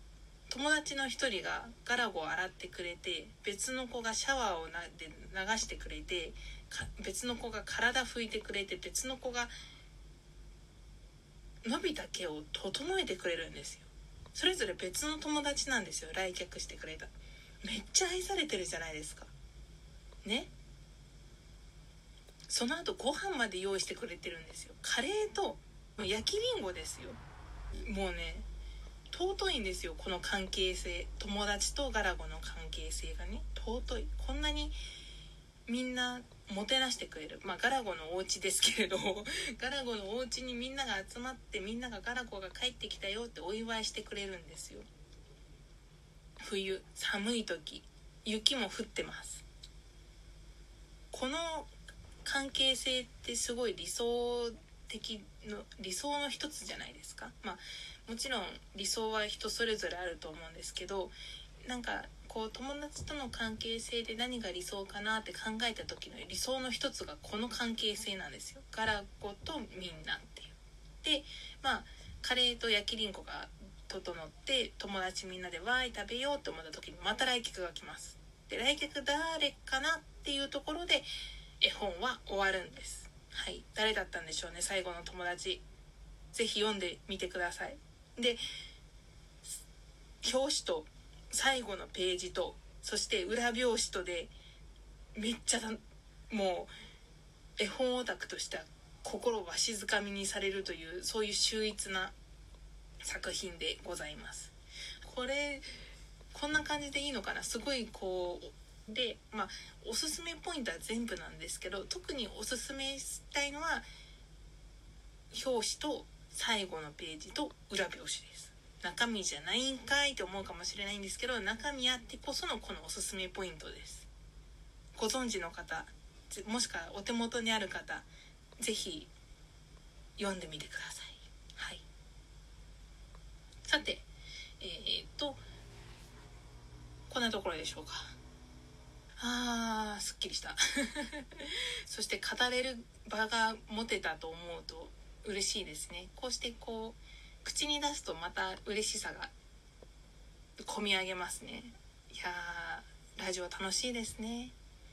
友達の一人がガラゴを洗ってくれて別の子がシャワーをなで流してくれて別の子が体拭いてくれて別の子が伸びた毛を整えてくれるんですよ。それぞれ別の友達なんですよ来客してくれた。めっちゃ愛されてるじゃないですか。ね？その後ご飯まで用意してくれてるんですよ。カレーと焼きりんごですよ。もうね尊いんですよこの関係性。友達とガラゴの関係性がね。尊い。こんなにみんなもてなしてくれる。まあガラゴのお家ですけれど ガラゴのお家にみんなが集まってみんながガラゴが帰ってきたよってお祝いしてくれるんですよ。冬寒い時雪も降ってます。この関係性ってすごい理想的の理想の一つじゃないですか。まあもちろん理想は人それぞれあると思うんですけどなんかこう友達との関係性で何が理想かなって考えた時の理想の一つがこの関係性なんですよ。ガラゴとみんなっていう。でまあカレーと焼きりんごが整って友達みんなでわーい食べようって思った時にまた来客が来ます。で来客誰かなっていうところで絵本は終わるんです。はい誰だったんでしょうね最後の友達。是非読んでみてください。で表紙と最後のページとそして裏表紙とでめっちゃもう絵本オタクとしては心わしづかみにされるというそういう秀逸な作品でございます。これこんな感じでいいのかな？すごいこうでまあおすすめポイントは全部なんですけど特におすすめしたいのは表紙と最後のページと裏表紙です。中身じゃないんかいって思うかもしれないんですけど中身あってこそのこのおすすめポイントです。ご存知の方もしくはお手元にある方是非読んでみてくださいはいさてえー、っとこんなところでしょうか？あーすっきりした。そして語れる場が持てたと思うと嬉しいですね。こうしてこう口に出すとまた嬉しさが込み上げますね。いやラジオ楽しいですね。